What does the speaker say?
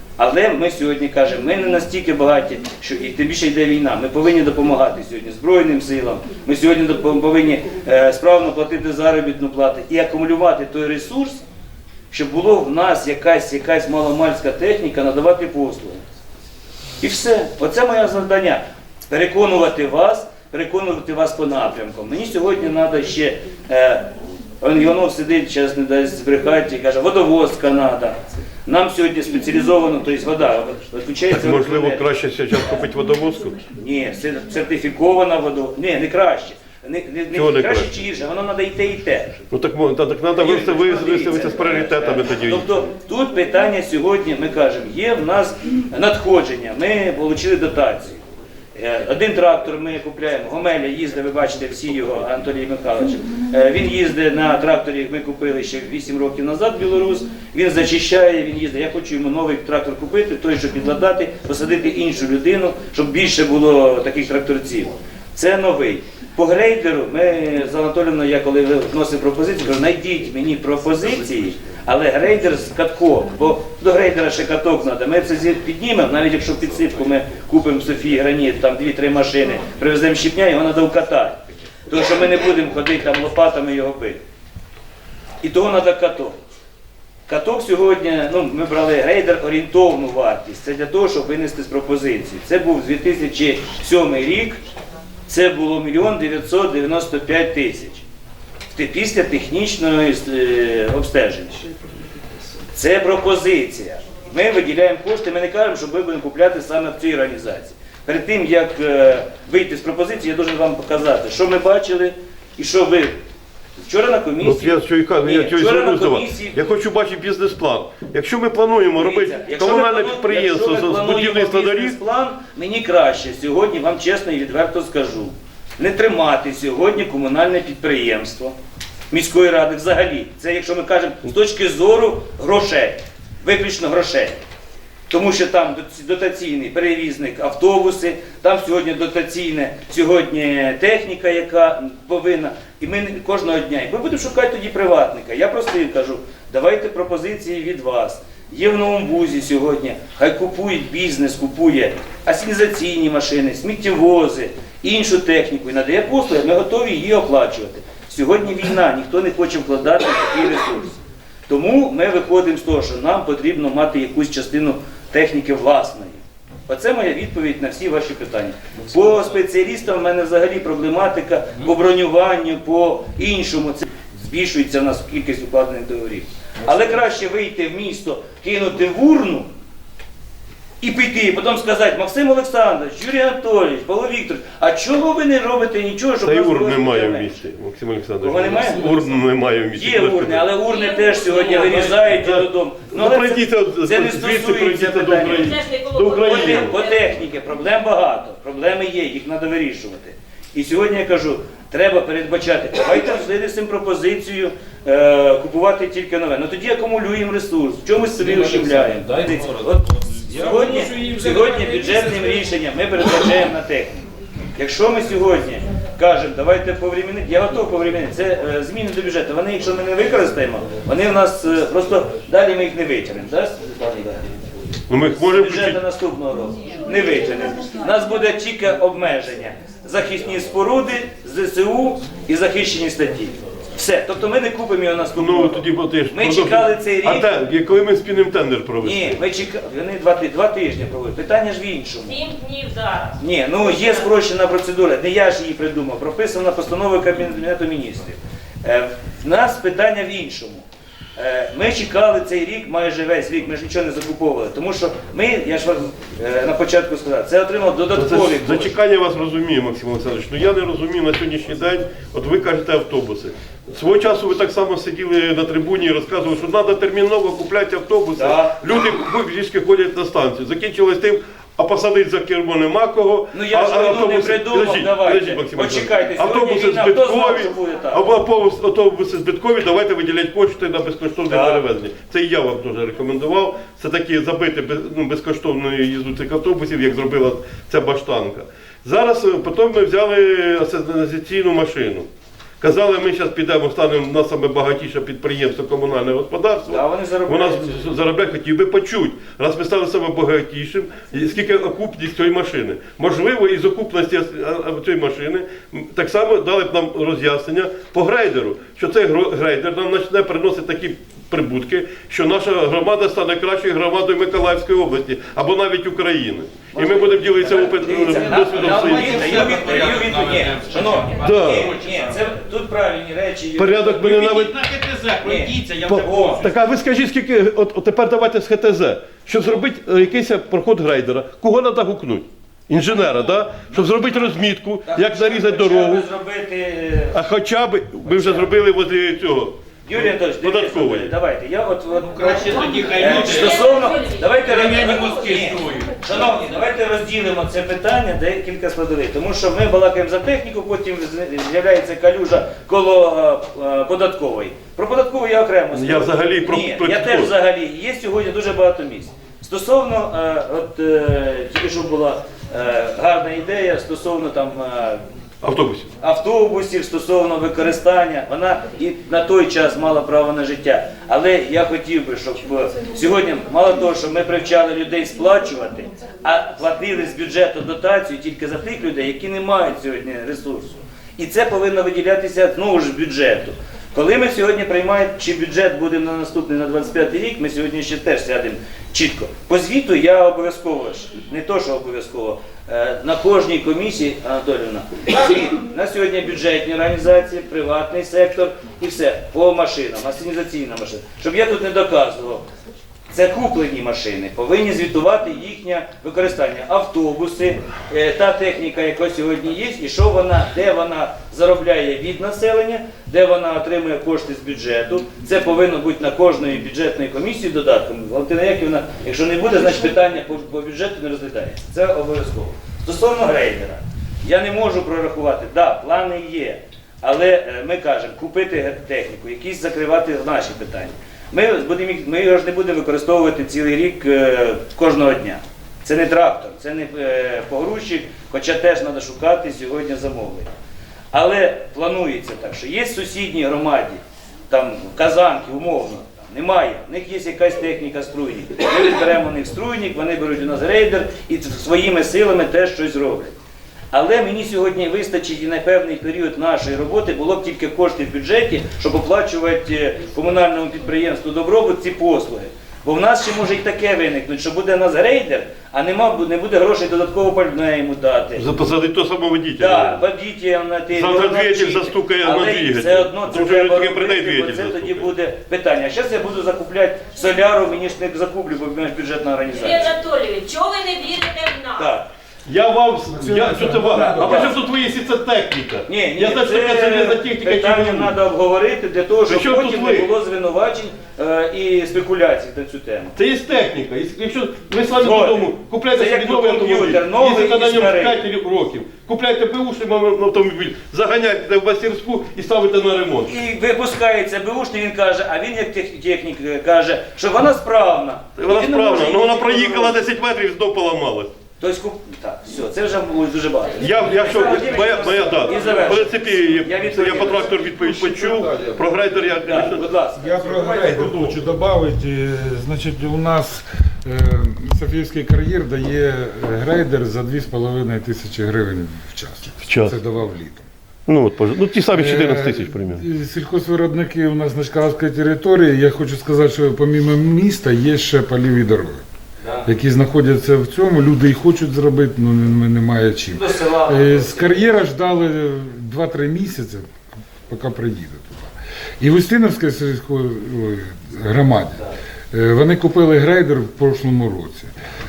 Але ми сьогодні кажемо, ми не настільки багаті, що і тим більше йде війна. Ми повинні допомагати сьогодні Збройним силам. Ми сьогодні повинні е, справно платити заробітну плату і акумулювати той ресурс, щоб було в нас якась, якась маломальська техніка надавати послуги. І все. Оце моє завдання. Переконувати вас, переконувати вас по напрямкам. Мені сьогодні треба ще. Е, Іванов сидить, зараз не дасть збрехати і каже, водовозка треба. Нам сьогодні спеціалізовано, тобто вода відключається. Можливо, електроенергія. краще зараз купити водовозку? Ні, сертифікована вода. Ні, не краще. Не, не, не, Чого не краще краще? чи гірше, воно треба і те, і те. Ну так, мо- та- так треба виставитися з пріоритетами тоді. Тобто тут питання сьогодні, ми кажемо, є в нас надходження, ми отримали дотацію. Е, Один трактор ми купляємо, Гомеля їздить, ви бачите всі його, Анатолій Михайлович. Е, Він їздить на тракторі, ми купили ще 8 років назад білорус, він зачищає, він їздить. Я хочу йому новий трактор купити, той, щоб підладати, посадити іншу людину, щоб більше було таких тракторців. Це новий. По грейдеру ми з Анатолієм, я коли вносив пропозицію, кажу, знайдіть мені пропозиції, але грейдер з катком, бо до грейдера ще каток треба. Ми це піднімемо, навіть якщо підсипку ми купимо в Софії граніт, там 2-3 машини, привеземо щепня, його треба вкатати. Тому що ми не будемо ходити там лопатами його бити. І того треба каток. Каток сьогодні, ну, ми брали грейдер орієнтовну вартість. Це для того, щоб винести з пропозиції. Це був 2007 рік, це було 1 995 тисяч. Після технічного е, обстеження. Це пропозиція. Ми виділяємо кошти, ми не кажемо, що ми будемо купляти саме в цій організації. Перед тим, як е, вийти з пропозиції, я дуже вам показати, що ми бачили і що ви вчора на комісії. От я що і Ні, я вчора на комісії- Я хочу бачити бізнес-план. Якщо ми плануємо робити комунальне підприємство з будівництва доріг, бізнес-план, мені краще сьогодні, вам чесно і відверто скажу, не тримати сьогодні комунальне підприємство міської ради взагалі. Це якщо ми кажемо з точки зору грошей, виключно грошей. Тому що там дотаційний перевізник автобуси, там сьогодні дотаційна сьогодні техніка, яка повинна. І ми кожного дня. І ми будемо шукати тоді приватника. Я просто їм кажу, давайте пропозиції від вас. Є в новому вузі сьогодні, хай купують бізнес, купує асенізаційні машини, сміттєвози, іншу техніку і надає послуги, ми готові її оплачувати. Сьогодні війна, ніхто не хоче вкладати в такий ресурс. Тому ми виходимо з того, що нам потрібно мати якусь частину техніки власної. Оце моя відповідь на всі ваші питання. По спеціалістам в мене взагалі проблематика по бронюванню, по іншому. Це збільшується в нас кількість укладених договорів. Але краще вийти в місто, кинути в урну, І піти, і потім сказати, Максим Олександрович, Юрій Анатолійович, Павло Вікторович, а чого ви не робите нічого, щоб Та й нас урн було немає в місті, Максим Олександрович. Кого немає? Урн немає в місті. Є урни, але урни теж сьогодні вирізають і додому. Ну, але пройдіть от- це не звідси стосується пройдіть до питання. України. Це До По, України. по техніки проблем багато, проблеми є, їх треба вирішувати. І сьогодні я кажу, треба передбачати, давайте винесемо пропозицію е, купувати тільки нове. Ну тоді акумулюємо ресурс, в чомусь собі ущемляємо. Дивіться, от Сьогодні, сьогодні бюджетним рішенням ми передбачаємо на техніку. Якщо ми сьогодні кажемо, давайте повремінити, я готов повремінити, це е, зміни до бюджету. Вони, якщо ми не використаємо, вони в нас е, просто далі ми їх не витягнемо. Да, Світлана? Ну, ми їх можемо бюджету включити. наступного року. Не витягнемо. У нас буде тільки обмеження. Захисні споруди, ЗСУ і захищені статті. Все. Тобто ми не купимо його наступного Ну, року. тоді бо ти ж Ми продовжуй. чекали цей рік. А те, коли ми спінемо тендер провести? Ні, ми чекали. Вони два, ти- два тижні проводять. Питання ж в іншому. Сім днів зараз. Ні, ну є спрощена процедура, не я ж її придумав, прописана постанова Кабінету міністрів. Е, в нас питання в іншому. Е, ми чекали цей рік, майже весь рік, ми ж нічого не закуповували, тому що ми, я ж вам е, на початку сказав, це отримав Це додаткові зачекання вас розумію, Максим Олександрович. Ну я не розумію на сьогоднішній день. От ви кажете автобуси. Свого часу ви так само сиділи на трибуні і розказували, що треба терміново купляти автобуси. Так. Люди пішки ходять на станцію. Закінчилось тим, а посадити за кермо нема кого. Ну, я а, ж війну не придумав, Подождіть, давайте. Максим Почекайте, сьогодні автобуси війна, хто знав, збиткові, що буде так? або автобус- автобуси збиткові, давайте виділяти кошти на безкоштовне Так. перевезення. Це і я вам теж рекомендував. Це такі забити без- ну, безкоштовною їзду цих автобусів, як зробила ця баштанка. Зараз е, потім ми взяли асоціаційну машину. Казали, ми зараз підемо, станемо на саме багатіше підприємство комунальне господарство. Да, вони заробляють. Вона заробляє, хотів би почути. Раз ми стали саме багатішим, скільки окупність цієї машини. Можливо, із окупності а- а- цієї машини так само дали б нам роз'яснення по грейдеру, що цей грейдер нам почне приносити такі прибутки, що наша громада стане кращою громадою Миколаївської області або навіть України. І ми будемо ділитися досвідом шановні, ні, ні, це тут правильні речі. Порядок мене навіть. На ХТЗ, пройдіться, я вже. Так а ви скажіть, скільки, от, тепер давайте з ХТЗ, щоб зробити е, якийсь проход грейдера, кого треба гукнути? Інженера, да? щоб зробити розмітку, як нарізати дорогу. зробити А хоча б ми вже зробили возле цього. Юрій Анатольович, дивіться, Податкової. давайте. Я от, от Краще тоді хай е, люди. стосовно, давайте роз- мозки. Шановні, давайте розділимо це питання декілька складових, тому що ми балакаємо за техніку, потім з- з'являється калюжа коло е, е, податкової. Про податкову я окремо Я взагалі про- Ні, я теж взагалі. Є сьогодні дуже багато місць. Стосовно, е, от е, тільки що була е, гарна ідея стосовно там. е, Автобусів. автобусів стосовно використання, вона і на той час мала право на життя. Але я хотів би, щоб е, сьогодні, мало того, що ми привчали людей сплачувати, а платили з бюджету дотацію тільки за тих людей, які не мають сьогодні ресурсу. І це повинно виділятися знову ж бюджету. Коли ми сьогодні приймаємо, чи бюджет буде на наступний на 25 рік, ми сьогодні ще теж сядемо чітко. По звіту я обов'язково не то, що обов'язково, е, на кожній комісії, Анатолійовна, на сьогодні бюджетні організації, приватний сектор і все по машинам, асинізаційна машина. Щоб я тут не доказував. Це куплені машини, повинні звітувати їхнє використання. Автобуси, е, та техніка, яка сьогодні є, і що вона, де вона заробляє від населення, де вона отримує кошти з бюджету. Це повинно бути на кожної бюджетної комісії додатком. Валентина якщо не буде, значить питання по, по бюджету не розглядається. Це обов'язково. Стосовно грейдера, я не можу прорахувати. Так, да, плани є. Але е, ми кажемо, купити техніку, якісь закривати наші питання. Ми, будемо, ми його ж не будемо використовувати цілий рік е, кожного дня. Це не трактор, це не е, погрузчик, хоча теж треба шукати сьогодні замовлення. Але планується так, що є в сусідній громаді, там казанки, умовно, там, немає, в них є якась техніка струйник. Ми відберемо у них струйник, вони беруть у нас рейдер і своїми силами теж щось роблять. Але мені сьогодні вистачить і на певний період нашої роботи було б тільки кошти в бюджеті, щоб оплачувати е, комунальному підприємству добробут ці послуги. Бо в нас ще може і таке виникнути, що буде у нас грейдер, а нема, не буде грошей додатково пальне йому дати. Посадить того самого водителя. Так, водітель на те. Завтра двигатель застукає на Але двигатель. все одно це треба робити, бо це тоді буде питання. А зараз я буду закупляти соляру, мені ж не закуплю, бо в мене ж бюджетна організація. Анатолійович, чого ви не вірите в нас? Так. Я вам, я, що це вам? А при чому тут ви, якщо це техніка? Ні, ні, я знаю, що це це за техніка, питання чи треба обговорити для того, щоб потім тут не ви? було звинувачень е, і спекуляцій на цю тему. Це є техніка. Якщо- Якщо ви самі Згоден. додому купляєте Це собі як новий комп'ютер, автомобіль, новий їздите на і ньому старий. 5 років, купляєте беушний автомобіль, заганяєте в мастерську і ставите на ремонт. І випускається беушний, він каже, а він як тех- технік е, каже, що вона справна. Вона І він не справна, може ну вона проїхала 10 метрів і знов поламалась. Тобто, куп- так, все, це вже було дуже багато. Я, я що, моя, моя да. І завершую. В принципі, Я я, відповім. я по трактор відповідь почув, про грейдер я, Так, будь ласка. Я про грейдер хочу додати. Значить, у нас е, Софіївський кар'єр дає е, грейдер за 2,5 тисячі гривень в час. В час. Це давав літом. ну, от, пожалуйста, ну ті самі 14 Е, тисяч примерно. і Сільхозвиробники у нас на Чкаловській території. Я хочу сказати, що помімо міста є ще поліві дороги, які знаходяться в цьому. Люди і хочуть зробити, але немає чим. Села. Е, З кар'єра ждали 2-3 місяці, поки приїде туди. І в Устиновській сільській громаді е, вони купили грейдер в прошлому році.